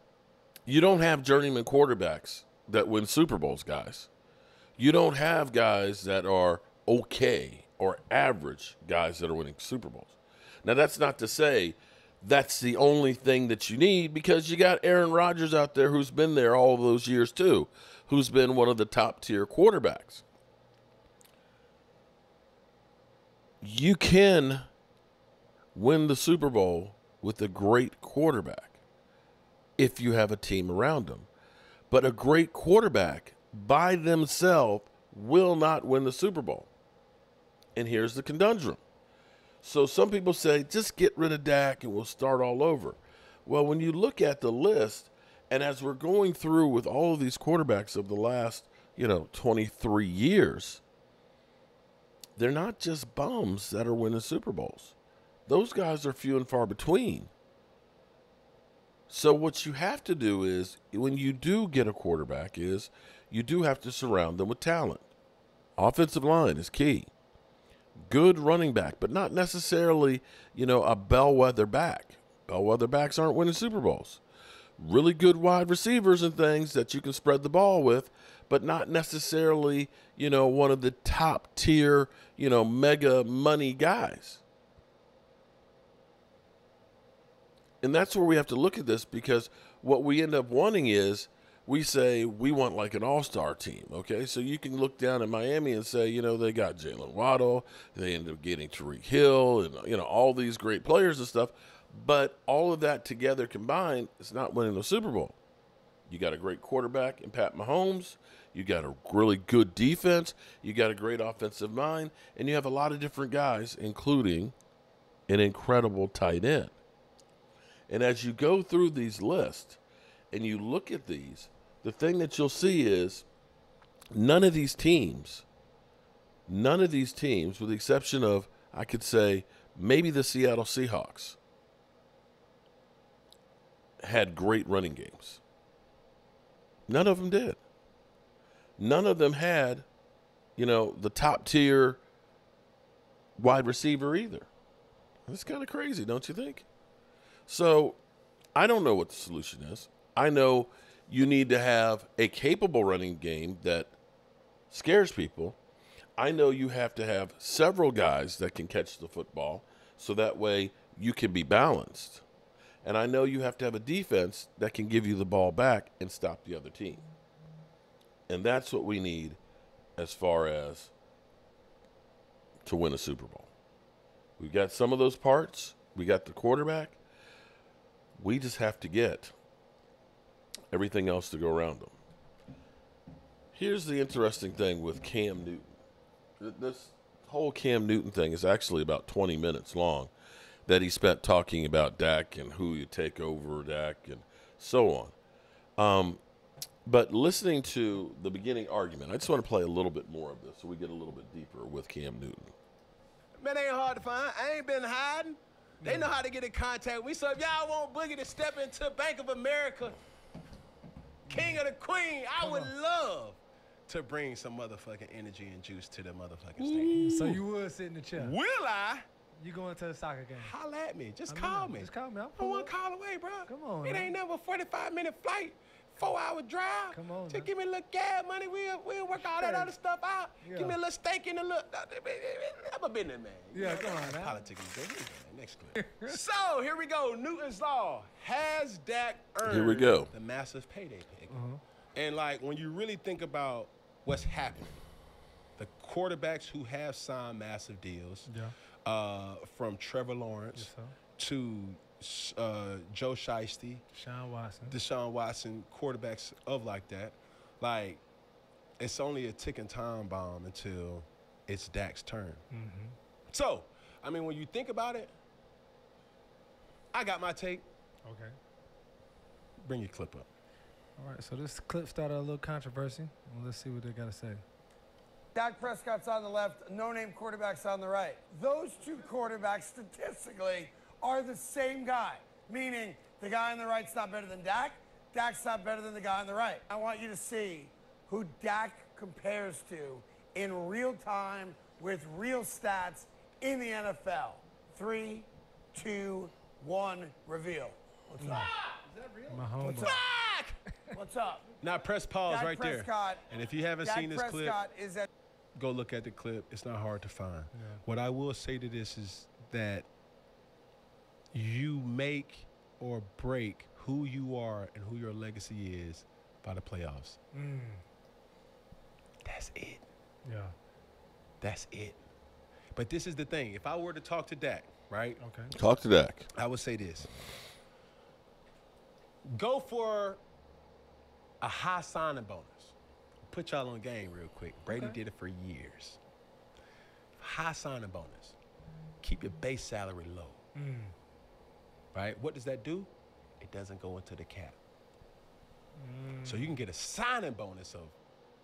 You don't have journeyman quarterbacks that win Super Bowls, guys. You don't have guys that are okay or average guys that are winning Super Bowls. Now, that's not to say that's the only thing that you need because you got Aaron Rodgers out there who's been there all those years too, who's been one of the top tier quarterbacks. You can win the Super Bowl with a great quarterback if you have a team around him. But a great quarterback by themselves will not win the Super Bowl. And here's the conundrum so some people say, just get rid of Dak and we'll start all over. Well, when you look at the list, and as we're going through with all of these quarterbacks of the last, you know, 23 years, they're not just bums that are winning Super Bowls. Those guys are few and far between. So what you have to do is when you do get a quarterback is you do have to surround them with talent. Offensive line is key good running back, but not necessarily, you know, a bellwether back. Bellwether backs aren't winning Super Bowls. Really good wide receivers and things that you can spread the ball with, but not necessarily, you know, one of the top tier, you know, mega money guys. And that's where we have to look at this because what we end up wanting is we say we want like an all-star team. Okay, so you can look down at Miami and say, you know, they got Jaylen Waddle, they ended up getting Tyreek Hill, and you know all these great players and stuff. But all of that together combined is not winning the Super Bowl. You got a great quarterback in Pat Mahomes. You got a really good defense. You got a great offensive mind, and you have a lot of different guys, including an incredible tight end. And as you go through these lists and you look at these, the thing that you'll see is none of these teams, none of these teams, with the exception of, I could say, maybe the Seattle Seahawks, had great running games. None of them did. None of them had, you know, the top tier wide receiver either. It's kind of crazy, don't you think? So I don't know what the solution is. I know you need to have a capable running game that scares people. I know you have to have several guys that can catch the football so that way you can be balanced. And I know you have to have a defense that can give you the ball back and stop the other team. And that's what we need as far as to win a Super Bowl. We've got some of those parts. We got the quarterback. We just have to get everything else to go around them. Here's the interesting thing with Cam Newton. This whole Cam Newton thing is actually about 20 minutes long that he spent talking about Dak and who you take over Dak and so on. Um, but listening to the beginning argument, I just want to play a little bit more of this so we get a little bit deeper with Cam Newton. Man, ain't hard to find. I ain't been hiding. They know how to get in contact with me. So if y'all want Boogie to step into Bank of America, King of the Queen, I would love to bring some motherfucking energy and juice to the motherfucking stadium. So you would sit in the chair. Will I? You going to the soccer game? Holla at me. Just I call me. Just call me. I'll I'm one call away, bro. Come on, It man. ain't never a 45 minute flight, four hour drive. Come on, Just man. give me a little gas money. We'll, we'll work all that other stuff out. Yeah. Give me a little steak and a little. I'm a business man. Yeah, come on, that's. Politics is good. Next clip. so here we go. Newton's Law. Has Dak earned Here we go. the massive payday pick? Uh-huh. And like when you really think about what's happening, the quarterbacks who have signed massive deals, Yeah. uh, from Trevor Lawrence Yes, to uh, Joe Shiesty, Sean Watson. Deshaun Watson, quarterbacks of like that, like it's only a ticking time bomb until it's Dak's turn. So, I mean, when you think about it, I got my take. Okay. Bring your clip up. All right. So this clip started a little controversy. Well, let's see what they got to say. Dak Prescott's on the left, no name quarterback's on the right. Those two quarterbacks statistically are the same guy, meaning the guy on the right's not better than Dak, Dak's not better than the guy on the right. I want you to see who Dak compares to in real time with real stats in the NFL. Three, two, one, reveal. What's up? My homeboy. What's up? What's up? Now press pause Dak right Prescott, there. And if you haven't Dak seen this clip, Prescott is at go look at the clip. It's not hard to find. What I will say to this is that you make or break who you are and who your legacy is by the playoffs. Mm. That's it. Yeah. That's it. But this is the thing. If I were to talk to Dak, right, Okay. Talk to Dak. I would say this. Go for a high signing bonus. Put y'all on game real quick. Brady Okay. did it for years. High signing bonus. Keep your base salary low. Mm. Right? What does that do? It doesn't go into the cap. Mm. So you can get a signing bonus of